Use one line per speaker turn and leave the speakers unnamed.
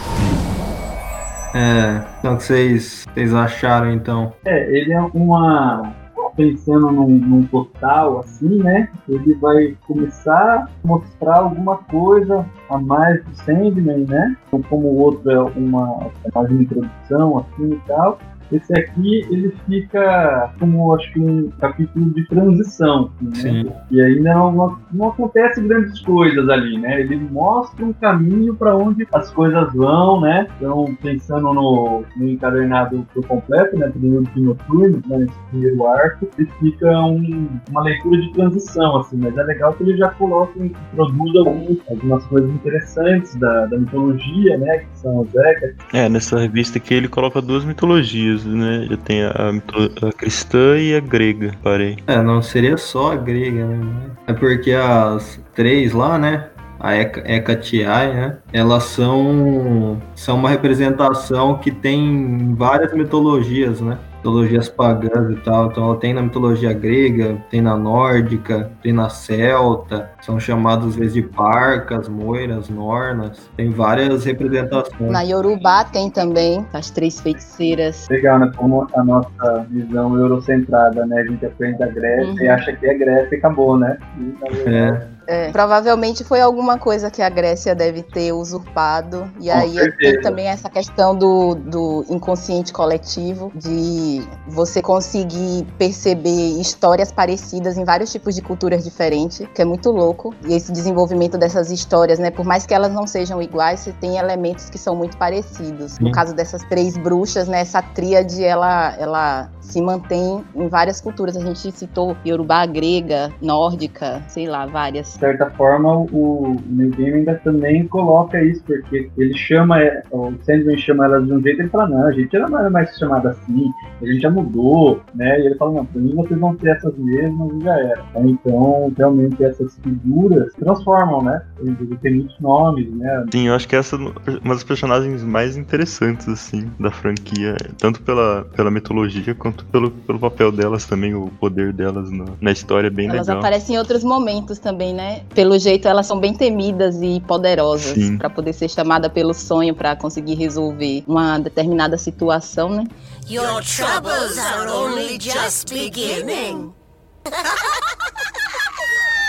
É, então o que vocês, vocês acharam então?
É, ele é uma. Pensando num, num total assim, né? Ele vai começar a mostrar alguma coisa a mais do Sandman, né? Como o outro é uma, uma introdução assim e tal. Esse aqui ele fica como acho que um capítulo de transição, assim, né? E ainda não, não, não acontece grandes coisas ali, né? Ele mostra um caminho para onde as coisas vão, né? Então, pensando no, no encadernado por completo, né? Primeiro de noturno, né? Nesse primeiro arco, ele fica um- uma leitura de transição, assim, mas é legal que ele já coloca, introduz algumas, algumas coisas interessantes da, da mitologia, né? Que são os Hecate,
É, nessa revista aqui ele coloca duas mitologias, né? Já tem a, mito- a cristã e a grega, parei.
É, não seria só a grega, né? É porque as três lá, né? A Heca- Hecatiae, né? Elas são, são uma representação que tem várias mitologias, né? Mitologias pagãs e tal. Então ela tem na mitologia grega, tem na nórdica, tem na celta. São chamadas às vezes de parcas, moiras, nornas. Tem várias representações.
Na Yorubá tem também as três feiticeiras.
legal, né? Como a nossa visão eurocentrada, né? A gente aprende a Grécia
Uhum.
e acha que é Grécia e acabou, né? E,
É, provavelmente foi alguma coisa que a Grécia deve ter usurpado. E
Com
aí
certeza.
tem também essa questão do, do inconsciente coletivo, de você conseguir perceber histórias parecidas em vários tipos de culturas diferentes, que é muito louco. E esse desenvolvimento dessas histórias, né? Por mais que elas não sejam iguais, você tem elementos que são muito parecidos. No
Sim.
caso dessas três bruxas, né? Essa tríade, ela, ela se mantém em várias culturas. A gente citou Yorubá, grega, nórdica, sei lá, várias.
De certa forma, o New Game ainda também coloca isso, porque ele chama, é, o Sandman chama elas de um jeito e ele fala, não, a gente já não é mais chamada assim, a gente já mudou, né? E ele fala, não, pra mim vocês vão ter essas mesmas e já era. Então, realmente, essas figuras transformam, né? Ele tem muitos nomes, né?
Sim, eu acho que essa é uma das personagens mais interessantes, assim, da franquia. Tanto pela, pela mitologia, quanto pelo, pelo papel delas também, o poder delas na, na história é bem
Elas
legal.
aparecem em outros momentos também, né? Pelo jeito, elas são bem temidas e poderosas pra poder ser chamada pelo sonho pra conseguir resolver uma determinada situação, né?
Your troubles are only just beginning.